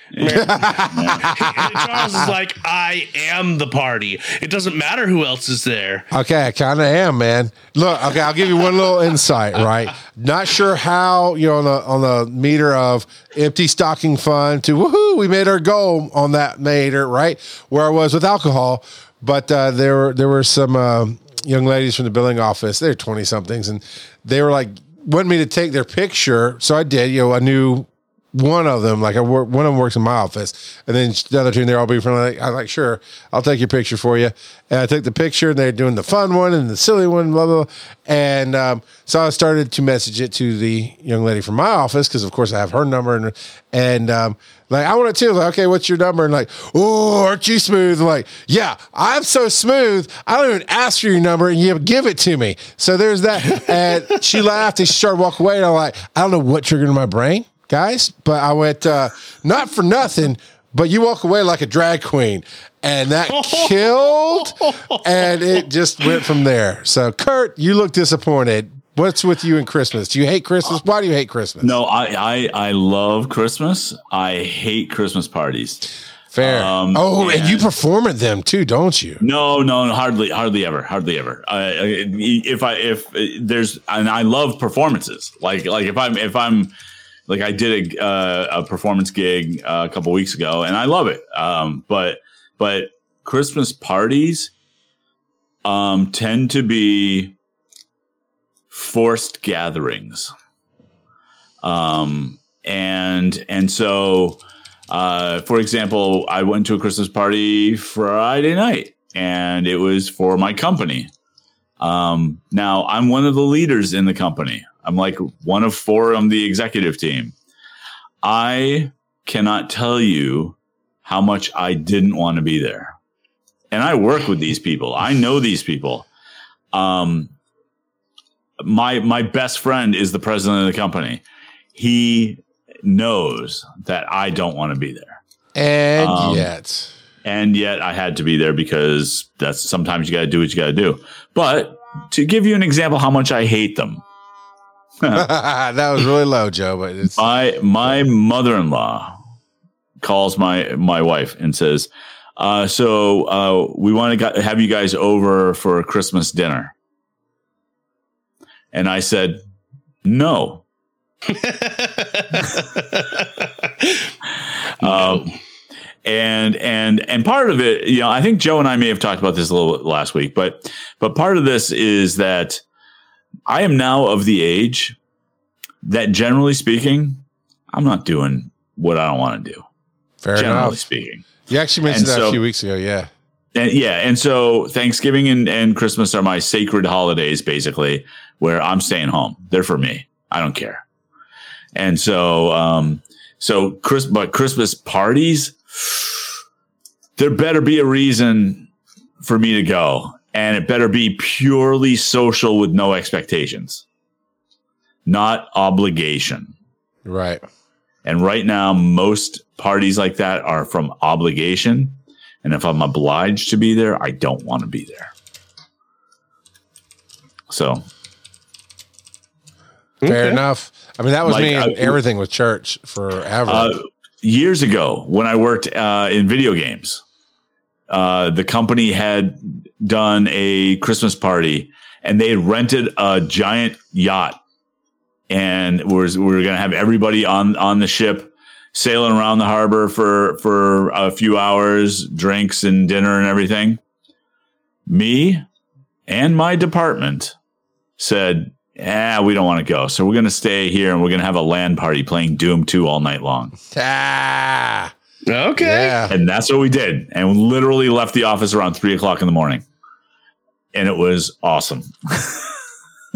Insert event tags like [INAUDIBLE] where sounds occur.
[LAUGHS] Charles is like, I am the party. It doesn't matter who else is there. Okay, I kind of am, man. Look, okay, I'll give you one little insight. Right, not sure how you know on the on the meter of empty stocking fund to woohoo, we made our goal on that meter. Right, where I was with alcohol, but uh, there were there were some uh, young ladies from the billing office. They're twenty somethings, and they were like wanted me to take their picture, so I did. You know, I knew one of them, like I work, one of them works in my office, and then the other two, they're all be like I'm like, sure, I'll take your picture for you. And I took the picture, and they're doing the fun one and the silly one, blah blah. blah. And um, so I started to message it to the young lady from my office because, of course, I have her number, and and um, like I want it too. Like, okay, what's your number? And like, oh, aren't you smooth? I'm like, yeah, I'm so smooth. I don't even ask for your number, and you give it to me. So there's that. And she laughed, and she started walking away. And I'm like, I don't know what triggered in my brain guys. But I went, uh, not for nothing, but you walk away like a drag queen. And that [LAUGHS] killed. And it just went from there. So, Kurt, you look disappointed. What's with you in Christmas? Do you hate Christmas? Why do you hate Christmas? No, I, I I love Christmas. I hate Christmas parties. Fair. Um, oh, and you perform at them too, don't you? No, no, no, hardly, hardly ever, hardly ever. I, I- if I, if there's, and I love performances. Like, like if I'm, if I'm, like I did a, uh, a performance gig uh, a couple weeks ago, and I love it. Um, but, but Christmas parties, um, tend to be forced gatherings. Um, and and so, uh, for example, I went to a Christmas party Friday night, and it was for my company. Um, now I'm one of the leaders in the company. I'm like one of four on the executive team. I cannot tell you how much I didn't want to be there. And I work with these people. I know these people. Um, my my best friend is the president of the company. He knows that I don't want to be there. And Um, yet. And yet I had to be there because that's sometimes you got to do what you got to do. But to give you an example how much I hate them. [LAUGHS] that was really low, Joe, but it's My my mother-in-law calls my my wife and says, uh, "So uh, we want to have you guys over for Christmas dinner." And I said, "No." [LAUGHS] Um, and and and part of it, you know, I think Joe and I may have talked about this a little last week, but but part of this is that I am now of the age that, generally speaking, I'm not doing what I don't want to do. fair generally enough. speaking, You actually mentioned And that a few weeks ago. Yeah. and yeah, and so Thanksgiving and, and Christmas are my sacred holidays, basically, where I'm staying home. They're for me. I don't care. And so, um, so Chris, but Christmas parties, there better be a reason for me to go, and it better be purely social with no expectations, not obligation. Right. And right now, most parties like that are from obligation. And if I'm obliged to be there, I don't want to be there. So, Fair Okay. enough. I mean, that was Like, me and I- everything with church forever. uh, years ago when I worked uh, in video games. Uh, the company had done a Christmas party and they rented a giant yacht and we were going to have everybody on on the ship sailing around the harbor for for a few hours, drinks and dinner and everything. Me and my department said, "Yeah, we don't want to go. So we're going to stay here and we're going to have a LAN party playing Doom 2 all night long." Ah, Okay. yeah. And that's what we did. And we literally left the office around three o'clock in the morning. And it was awesome. [LAUGHS]